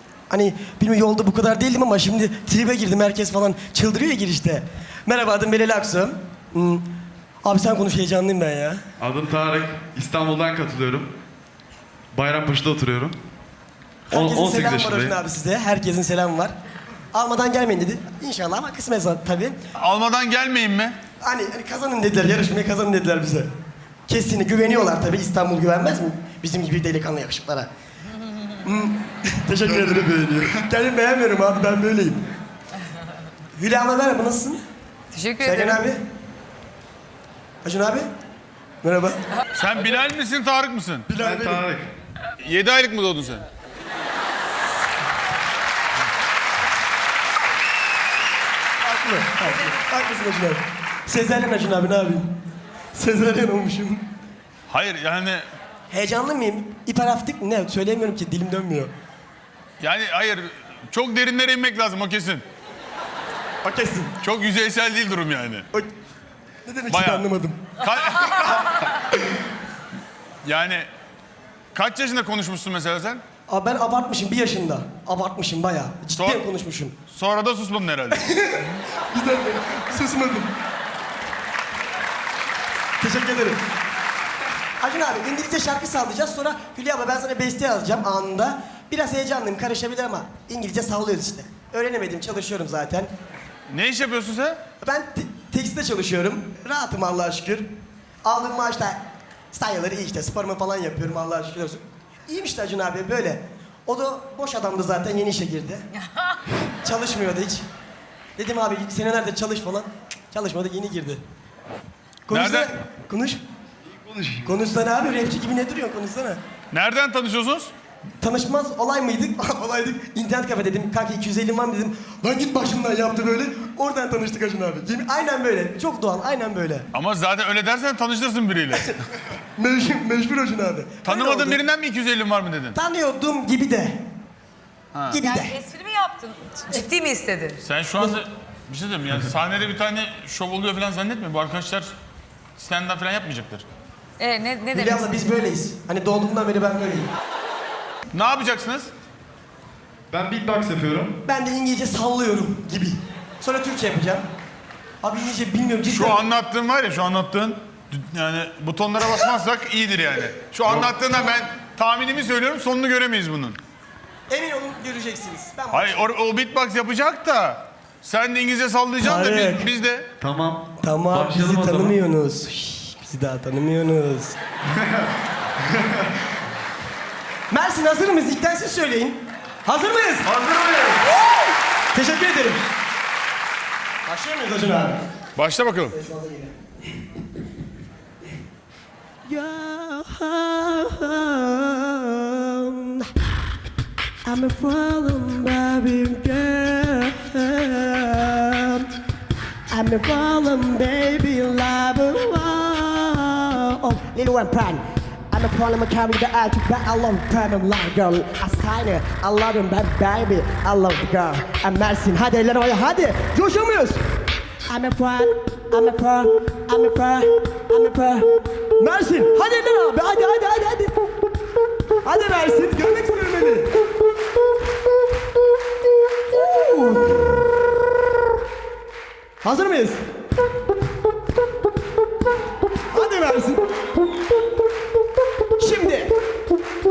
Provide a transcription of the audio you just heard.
Hani bilmiyorum yolda bu kadar değildim ama şimdi tribe girdim. Herkes falan çıldırıyor ya girişte. Merhaba adım Belal Aksu. Hmm. Abi sen konuş heyecanlıyım ben ya. Adım Tarık. İstanbul'dan katılıyorum. Bayrampaşa'da oturuyorum. On- Herkesin 18 selamı var yaşındayım. Orçun abi size. Herkesin selamı var. Almadan gelmeyin dedi. İnşallah ama kısmet tabii. Almadan gelmeyin mi? Hani, hani kazanın dediler, yarışmayı kazanın dediler bize. Kesin güveniyorlar tabii. İstanbul güvenmez mi? Bizim gibi delikanlı yakışıklara. Hmm, Teşekkür ederim beğeniyorum. Kendim beğenmiyorum abi ben böyleyim. Hülya abla merhaba nasılsın? Teşekkür Sergen ederim. abi. Acun abi. Merhaba. Sen Bilal misin, Tarık mısın? Ben Tarık. 7 aylık mı doğdun sen? Haklı. Haklı. Haklısın Acun abi. Sezeryen Acun abi ne yapayım? Sezeryen olmuşum. Hayır yani Heyecanlı mıyım? İperaftik mi? Ne? Söyleyemiyorum ki dilim dönmüyor. yani hayır çok derinlere inmek lazım o kesin. O kesin. Çok yüzeysel değil durum yani. O... Ne demek Bayağı. anlamadım. Ka- yani kaç yaşında konuşmuşsun mesela sen? Abi ben abartmışım bir yaşında. Abartmışım bayağı. Cidden Sor- konuşmuşum. Sonra da susmadın herhalde. Güzel susmadım. Teşekkür ederim. Acun abi İngilizce şarkı sallayacağız sonra Hülya abla ben sana beste yazacağım anında. Biraz heyecanlıyım karışabilir ama İngilizce sallıyoruz işte. Öğrenemedim çalışıyorum zaten. ne iş yapıyorsun sen? Ben te- tekstilde çalışıyorum. Rahatım Allah'a şükür. Aldığım maaşla sayıları iyi işte sporumu falan yapıyorum Allah'a şükür olsun. İyiyim işte Acun abi böyle. O da boş adamdı zaten yeni işe girdi. Çalışmıyordu hiç. Dedim abi senelerde çalış falan. Çalışmadı yeni girdi. Konuşsana. Nerede? Konuş. Konuşayım. Konuşsana abi rapçi gibi ne duruyorsun konuşsana. Nereden tanışıyorsunuz? Tanışmaz olay mıydık? Olaydık. İnternet kafe dedim. Kanka 250 var mı dedim. Lan git başımdan yaptı böyle. Oradan tanıştık Acun abi. Yemin- aynen böyle. Çok doğal. Aynen böyle. Ama zaten öyle dersen tanıştırsın biriyle. Meşhur, meşhur Acun abi. Öyle Tanımadığın birinden mi 250 var mı dedin? Tanıyordum gibi de. Gibi Yani de. espri mi yaptın? Ciddi mi istedin? Sen şu anda bir şey diyeyim yani sahnede bir tane şov oluyor falan zannetme. Bu arkadaşlar stand-up falan yapmayacaklar. E ne, ne Hülya demek abla biz böyleyiz. Hani doğduğumdan beri ben böyleyim. Ne yapacaksınız? Ben beatbox yapıyorum. Ben de İngilizce sallıyorum gibi. Sonra Türkçe yapacağım. Abi İngilizce bilmiyorum cidden. Şu anlattığın var ya şu anlattığın yani butonlara basmazsak iyidir yani. Şu anlattığından ben tahminimi söylüyorum sonunu göremeyiz bunun. Emin olun göreceksiniz. Ben Hayır o, o beatbox yapacak da sen de İngilizce sallayacaksın da Tarık. biz, biz de. Tamam. Tamam Başlayalım bizi o zaman. tanımıyorsunuz. Şşş, bizi daha tanımıyorsunuz. Mersin hazır mıyız? İlkten siz söyleyin. Hazır mıyız? Hazır mıyız? Teşekkür ederim. Başlıyor muyuz Acun abi? Başla bakalım. I'm a fallen baby girl. I'm a fallen baby lover. Oh, little one plan. I'm a fallen I carry the to back. I love time I'm like girl. I sign it. I love him, bad baby. I love the girl. I'm Mersin. Hadi eller havaya hadi. Coşuyor muyuz? I'm a fan. I'm a fan. I'm a fan. I'm a fan. Mersin. Hadi eller abi. Hadi hadi hadi hadi. Hadi Mersin. Görmek istiyorum beni. Hazır mıyız? Hadi Mersin. Şimdi.